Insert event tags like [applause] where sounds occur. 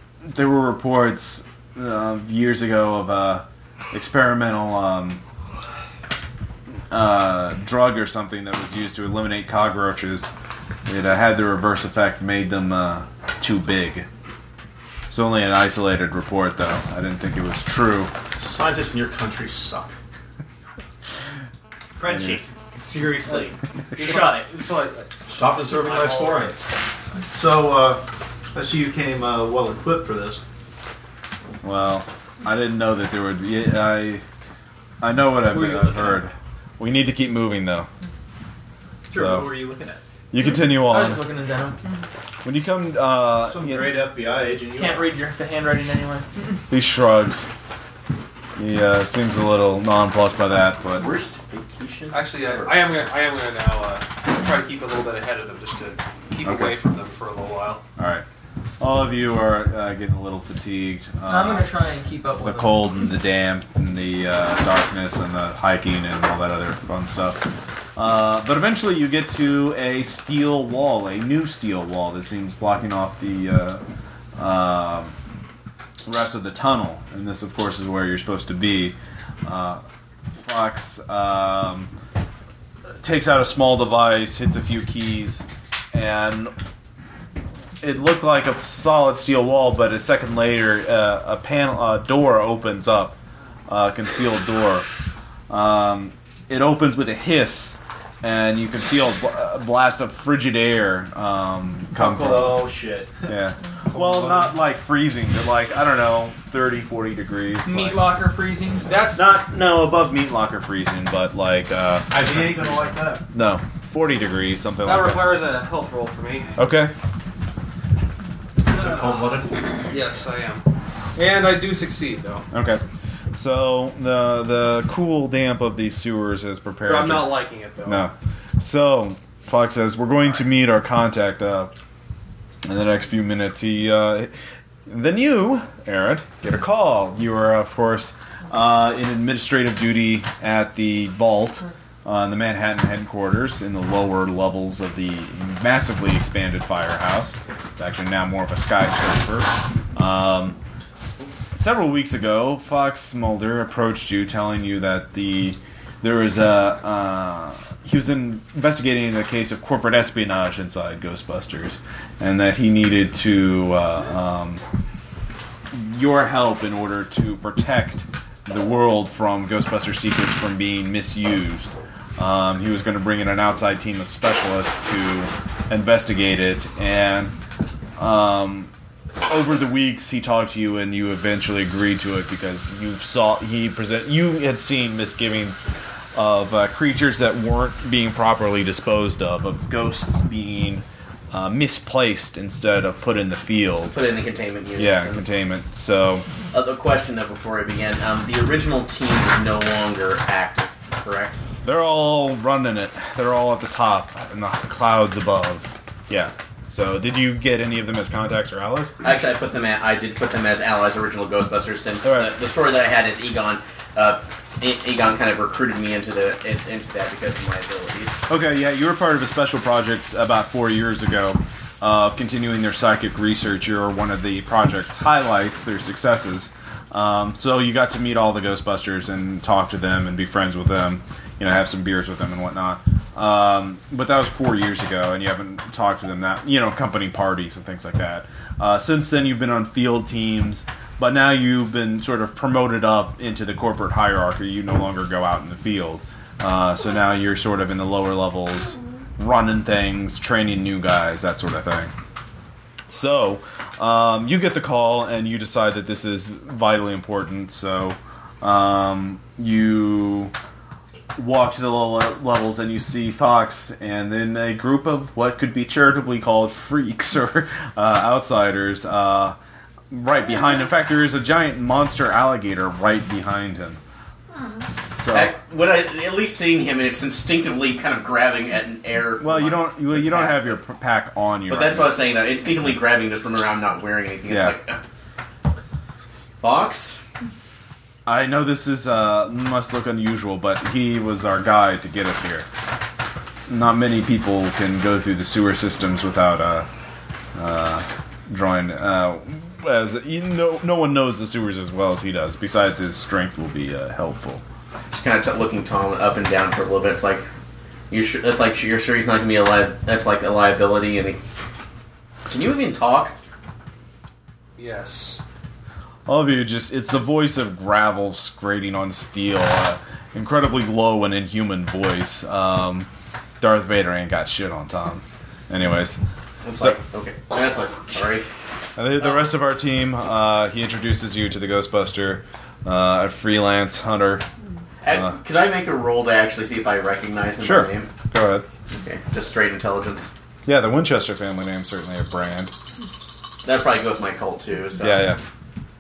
There were reports uh, years ago of uh, experimental um, uh, drug or something that was used to eliminate cockroaches. It uh, had the reverse effect, made them uh, too big. It's only an isolated report, though. I didn't think it was true. Scientists in your country suck. Frenchie, seriously, [laughs] Shut shut it. It's like Stop deserving my scoring. So uh, I see you came uh, well equipped for this. Well, I didn't know that there would be. I, I know what I've, Who are you I've looking at? heard. We need to keep moving, though. Sure, So- what were you looking at? You I continue was just on. looking at them. When you come, uh, Some you- great FBI agent. You Can't read your handwriting anyway. He shrugs. He uh, seems a little nonplussed by that, but Worst vacation. actually, I, I am gonna, I am gonna now uh, try to keep a little bit ahead of them just to keep Okay. away from them for a little while. all right. all of you are uh, getting a little fatigued. [laughs] Uh, I'm gonna try and keep up with the him. cold and the damp and the uh, darkness and the hiking and all that other fun stuff. Uh, but eventually, you get to a steel wall, a new steel wall that seems blocking off the uh, uh, rest of the tunnel. And this, of course, is where you're supposed to be. Uh, Fox um, takes out a small device, hits a few keys, and it looked like a solid steel wall, but a second later, uh, a panel, a door opens up, uh, a concealed door. Um, it opens with a hiss, and you can feel a bl- a blast of frigid air um, come from. Oh shit. [laughs] Yeah. Well, not like freezing, but like I don't know, 30, 40 degrees. Meat like- locker freezing. That's Not no above meat locker freezing, but like uh, I He ain't gonna like that. no, 40 degrees, something that like requires a health roll for me. that. Okay. So cold blooded. Yes, I am. And I do succeed though. Okay. So the the cool damp of these sewers has prepared. But I'm you- not liking it though. No. So Fox says we're going to meet our contact uh, in the next few minutes. He uh, then you, Aaron, get a call. You are of course uh, in administrative duty at the vault. On the Manhattan headquarters, in the lower levels of the massively expanded firehouse, it's actually now more of a skyscraper. Um, several weeks ago, Fox Mulder approached you, telling you that the there was a uh, he was investigating a case of corporate espionage inside Ghostbusters, and that he needed to uh, um, your help in order to protect the world from Ghostbuster secrets from being misused. Um, he was going to bring in an outside team of specialists to investigate it, and um, over the weeks he talked to you and you eventually agreed to it because you saw he present you had seen misgivings of uh, creatures that weren't being properly disposed of of ghosts being uh, misplaced instead of put in the field Put it in the containment unit. yeah and- containment so Uh, the question though before I begin, um, the original team is no longer active, correct? they're all running it they're all at the top in the clouds above yeah so did you get any of them as contacts or allies Actually, I put them. At, I did put them as allies, original Ghostbusters. Since All right. the, the story that I had is Egon. Uh, E- Egon kind of recruited me into the in- into that because of my abilities. Okay, yeah, you were part of a special project about four years ago uh, of continuing their psychic research. You're one of the project's highlights, their successes. Um, so you got to meet all the Ghostbusters and talk to them and be friends with them, you know, have some beers with them and whatnot. Um, but that was four years ago, and you haven't talked to them that, you know, company parties and things like that. Uh, since then, you've been on field teams, but now you've been sort of promoted up into the corporate hierarchy. You no longer go out in the field. Uh, so now you're sort of in the lower levels, running things, training new guys, that sort of thing. So um, you get the call and you decide that this is vitally important. So um, you walk to the lower levels and you see Fox and then a group of what could be charitably called freaks [laughs] or uh, outsiders uh, right behind. In fact, there is a giant monster alligator right behind him. So. I, when I at least seeing him, and it's instinctively kind of grabbing at an air. Well, you from my- don't you, you don't have your p- pack on you. But right that's what I was saying though. Instinctively grabbing just from around, not wearing anything. It's Yeah. like uh, Fox. now. I know this is uh, must look unusual, but he was our guide to get us here. Not many people can go through the sewer systems without uh, uh, drawing. Uh, as you know, no one knows the sewers as well as he does. Besides, his strength will be uh, helpful. just kind of t- looking Tom up and down for a little bit. It's like you sure that's like you're sure he's not gonna be a li- that's like a liability. And he, can you even talk? Yes. All of you just, it's the voice of gravel grating on steel. Uh, incredibly low and inhuman voice. Um, Darth Vader ain't got shit on Tom. Anyways, It's So- like okay, that's like sorry. and the, the rest of our team, uh, he introduces you to the Ghostbuster, uh, a freelance hunter. And Uh. could I make a roll to actually see if I recognize him by Sure. name? Go ahead. Okay, just straight intelligence. Yeah, the Winchester family name certainly a brand. That probably goes with my cult too. So. Yeah, yeah.